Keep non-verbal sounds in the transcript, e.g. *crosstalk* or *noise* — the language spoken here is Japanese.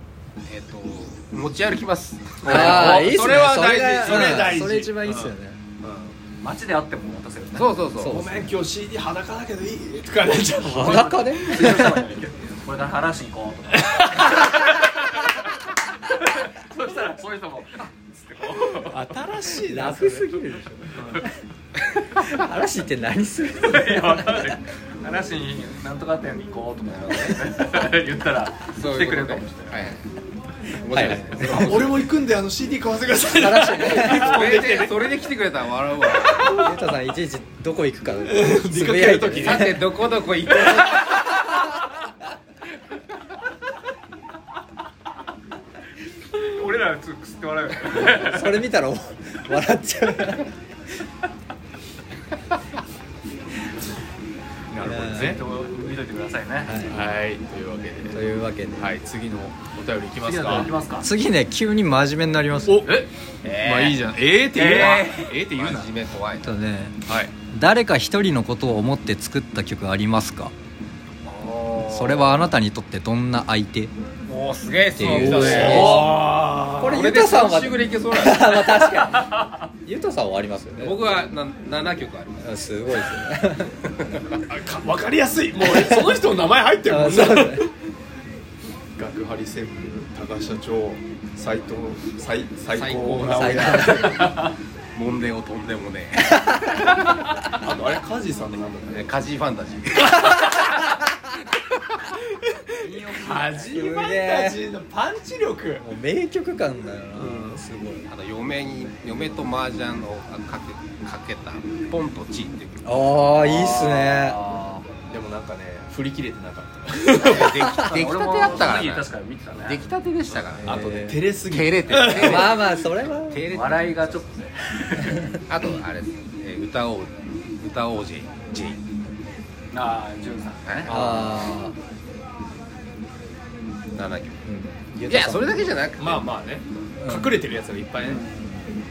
えっと持ち歩きますああいいっすねそれは大事がそれ大事うんそれ一番いいっすよね街で会っても渡せるねそうそうそうそうごめん今日 CD 裸だけどいいとかねちゃう裸でツイキャスはねこれから話しに行こうとか *laughs* そしたらそういう人もあっつってこう新しいラフすぎるでしょ嵐って何するいやわかんない話になんとかあったように行こうとか言ったらそ来ういてうくれることかねもしれないはいはい面白いですね俺も行くんであの CD 買わせてください嵐ねそれでそれで来てくれたら笑うわゆたさんいちいちどこ行 *laughs* くか出かける時つぶやいてさねてどこどこ行こう俺らちょっとくすって笑うよそれ見たらお笑っちゃうなるほどね人も見といてくださいね、はいというわけとでいうわけではい次のお便りいきます次のかいきますか次ね急に真面目になりますおえまあいいじゃんええって言うなえええって言うな真面目怖いえっとねはい誰か一人のことを思って作った曲ありますかそれはあなたにとってどんな相手おおすげえ質問お来たーねこれこれユでタさん3は週ぐらいいけそうだね *laughs* まあ確かにユタさんはありますよね僕はな7曲ありますすごいですねわかりやすいもうその人の名前入ってるも *laughs* あんそなうですね学張セブン高社長斎藤最最最高高なな最親もんでをとんでもねあのあれカジさんのなんだっけえカジーファンタジーカジフファンァンタタジジーのパンチ力もう名曲感だよな、うんすごいあと嫁に嫁と麻雀をあかけかけた「ポンとチ」っていう曲ああいいっすねあでもなんかね振り切れてなかっでき出来たてだったから俺もね確かに見てた出ね来たてでしたからねたああととねね照れすぎ照れてまあまあそれは照れて笑いがちょっとねあとあれですえー歌おう歌おう J J ああ潤さんねあ7曲あ、うん、いやそれだけじゃなく *laughs* てまあまあねうん隠れてるやつがいっぱいね